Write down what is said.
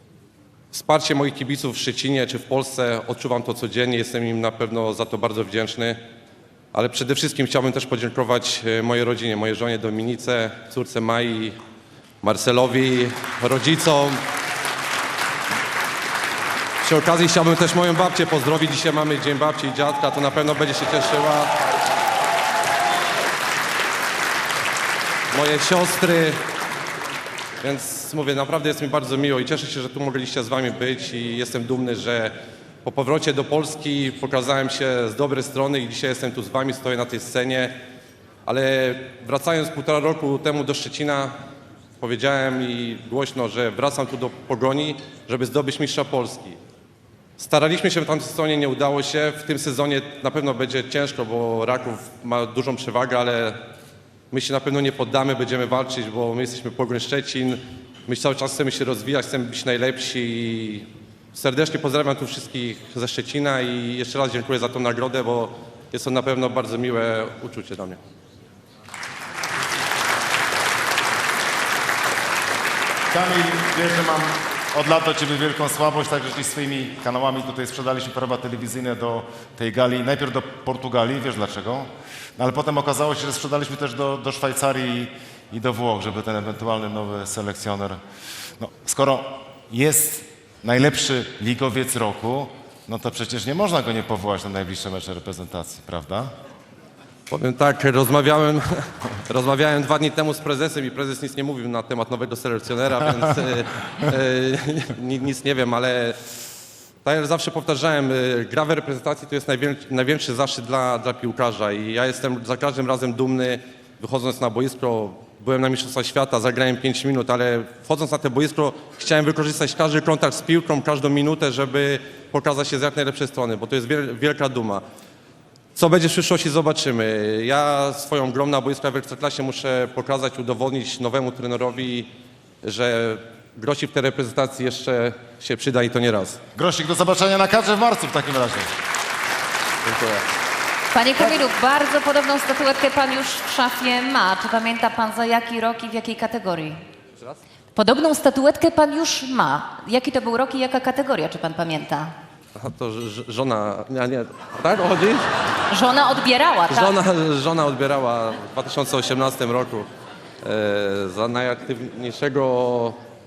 Wsparcie moich kibiców w Szczecinie czy w Polsce odczuwam to codziennie, jestem im na pewno za to bardzo wdzięczny. Ale przede wszystkim chciałbym też podziękować e, mojej rodzinie, mojej żonie Dominice, córce Mai, Marcelowi, rodzicom. Przy okazji chciałbym też moją babcię pozdrowić. Dzisiaj mamy Dzień Babci i Dziadka, to na pewno będzie się cieszyła. Moje siostry, więc mówię, naprawdę jest mi bardzo miło i cieszę się, że tu mogliście z wami być i jestem dumny, że po powrocie do Polski pokazałem się z dobrej strony i dzisiaj jestem tu z wami, stoję na tej scenie. Ale wracając półtora roku temu do Szczecina, powiedziałem i głośno, że wracam tu do Pogoni, żeby zdobyć mistrza Polski. Staraliśmy się w tamtym sezonie, nie udało się. W tym sezonie na pewno będzie ciężko, bo Raków ma dużą przewagę, ale my się na pewno nie poddamy, będziemy walczyć, bo my jesteśmy Pogoń Szczecin. My cały czas chcemy się rozwijać, chcemy być najlepsi. i Serdecznie pozdrawiam tu wszystkich ze Szczecina i jeszcze raz dziękuję za tą nagrodę, bo jest to na pewno bardzo miłe uczucie dla mnie. Kamil, wiesz, że mam od lat do Ciebie wielką słabość, także jeśli swoimi kanałami tutaj sprzedaliśmy prawa telewizyjne do tej gali, najpierw do Portugalii, wiesz dlaczego? No, ale potem okazało się, że sprzedaliśmy też do, do Szwajcarii i do Włoch, żeby ten ewentualny nowy selekcjoner... No, skoro jest najlepszy ligowiec roku, no to przecież nie można go nie powołać na najbliższe mecze reprezentacji, prawda? Powiem tak, rozmawiałem, rozmawiałem dwa dni temu z prezesem i prezes nic nie mówił na temat nowego selekcjonera, więc e, e, ni- nic nie wiem, ale tak jak zawsze powtarzałem, e, gra w reprezentacji to jest największy, największy zaszczyt dla, dla piłkarza i ja jestem za każdym razem dumny, wychodząc na boisko, byłem na Mistrzostwach Świata, zagrałem 5 minut, ale wchodząc na to boisko chciałem wykorzystać każdy kontakt z piłką, każdą minutę, żeby pokazać się z jak najlepszej strony, bo to jest wiel- wielka duma. Co będzie w przyszłości, zobaczymy. Ja swoją grą na boiskach w Ekstraklasie muszę pokazać, udowodnić nowemu trenerowi że Grosik w tej reprezentacji jeszcze się przyda i to nie raz. Grosik, do zobaczenia na kadrze w marcu w takim razie. Dziękuję. Panie Kamilu, bardzo podobną statuetkę pan już w szafie ma. Czy pamięta pan za jaki rok i w jakiej kategorii? Podobną statuetkę pan już ma. Jaki to był rok i jaka kategoria, czy pan pamięta? Aha, to żona, nie, nie, tak o chodzi? Żona odbierała, tak? Żona, żona odbierała w 2018 roku e, za najaktywniejszego